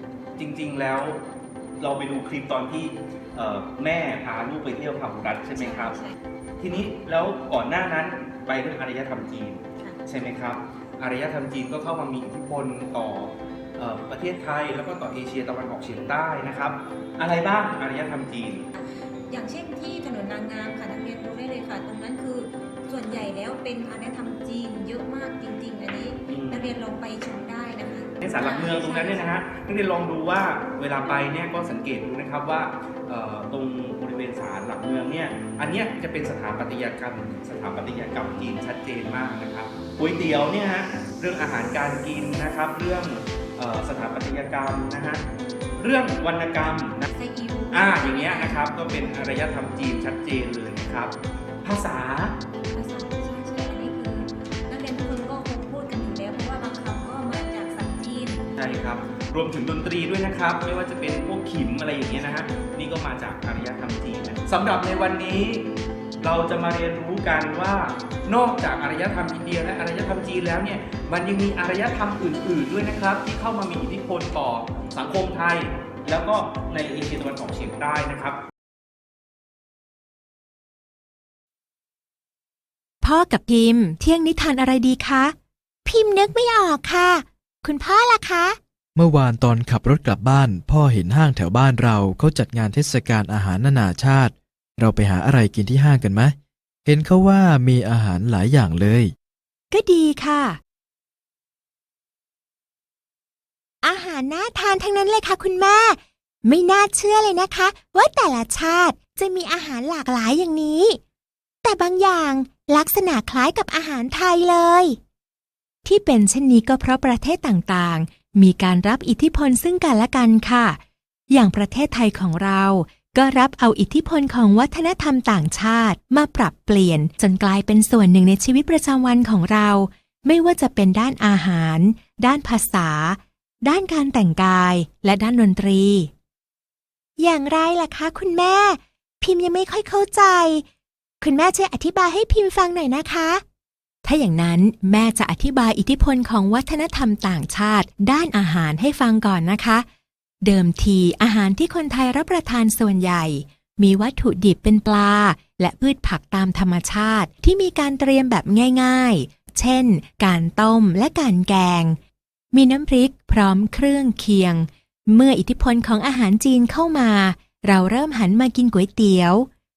จริงๆแล้วเราไปดูคลิปตอนที่เอ่อแม่พาลูกไปเที่ยวพาหุรัตใช่ไหมครับ ใช่ทีนี้แล้วก่อนหน้านั้นไปเรื่องอารยธรรมจีนค่ะใช่ไหมครับ อารยธรรมจีนก็เข้ามามีอิทธิพลต่อเอ่อ ประเทศไทยแล้วก็ต่อเอเชียตะวันออกเฉียงใต้นะครับ อะไรบ้างอารยธรรมจีน อย่างเช่นที่ถนนนางงามค่ะนักเรียนรู้ได้เลยค่ะ ตรงนั้นคือส่วนใหญ่แล้วเป็นอารยธรรมจีนเยอะมากจริง ๆ อันนี้อืมนักเรียนลองไปชมได้นะคะในสารหลักเมืองตรงนั้นเนี่ยนะฮะนักเรียนลองดูว่าเวลาไปเนี่ยก็สังเกตดูนะครับว่าเอ่อตรงบริเวณศาลหลักเมืองเนี่ยอันเนี้ยจะเป็นสถาปัตยกรรม สถาปัตยกรรมจีนชัดเจนมากนะครับก๋วยเตี๋ยวเนี่ยฮะเรื่องอาหารการกินนะครับเรื่องเอ่อ สถาปัตยกรรมนะฮะเรื่องวรรณกรรมนะไซอิวอ่าอย่างเงี้ยนะครับก็เป็นอารยธรรมจีนชัดเจนเลยนะครับ ภาษาภาษาใช่ใช่อันนี้คือนักเรียนทุกคนก็คงพูดกันอยู่แล้วเพราะว่าบางคำก็มาจากสันจีนใช่ครับรวมถึงดนตรีด้วยนะครับ ไม่ว่าจะเป็นพวกขิมอะไรอย่างเงี้ยนะฮะนี่ก็มาจากอารยธรรมจีนนะสำหรับในวันนี้ เราจะมาเรียนรู้กันว่านอกจากอารยธรรมอินเดียและอารยธรรมจีนแล้วเนี่ยมันยังมีอารยธรรมอื่น ๆ ด้วยนะครับ ที่เข้ามามีอิทธิพลต่อสังคมไทย แล้วก็ในเอเชียตะวันออกเฉียงใต้นะครับ พ่อกับพิมพ์ เที่ยงนิทานอะไรดีคะ พิมพ์นึกไม่ออกค่ะ คุณพ่อล่ะคะ เมื่อวานตอนขับรถกลับบ้าน พ่อเห็นห้างแถวบ้านเราเขาจัดงานเทศกาลอาหารนานาชาติ เราไปหาอะไรกินที่ห้างกันไหมเห็นเขาว่ามีอาหารหลายอย่างเลย ก็ดีค่ะ อาหารน่าทานทั้งนั้นเลยค่ะคุณแม่ ไม่น่าเชื่อเลยนะคะ ว่าแต่ละชาติจะมีอาหารหลากหลายอย่างนี้ แต่บางอย่างลักษณะคล้ายกับอาหารไทยเลย ที่เป็นเช่นนี้ก็เพราะประเทศต่างๆ มีการรับอิทธิพลซึ่งกันและกันค่ะ อย่างประเทศไทยของเรา ก็รับเอาอิทธิพลของวัฒนธรรมต่างชาติมาปรับเปลี่ยน จนกลายเป็นส่วนหนึ่งในชีวิตประจำวันของเรา ไม่ว่าจะเป็นด้านอาหาร ด้านภาษา ด้านการแต่งกาย และด้านดนตรี อย่างไรล่ะคะ คุณแม่ พิมพ์ยังไม่ค่อยเข้าใจ คุณแม่ช่วยอธิบายให้พิมพ์ฟังหน่อยนะคะ ถ้าอย่างนั้นแม่จะอธิบายอิทธิพลของวัฒนธรรมต่างชาติ ด้านอาหารให้ฟังก่อนนะคะ เดิมทีอาหารที่คนไทยรับประทานส่วนใหญ่ มีวัตถุดิบเป็นปลา และพืชผักตามธรรมชาติที่มีการเตรียมแบบง่ายๆ เช่น การต้มและการแกง มีน้ำพริกพร้อมเครื่องเคียง เมื่ออิทธิพลของอาหารจีนเข้ามา เราเริ่มหันมากินก๋วยเตี๋ยว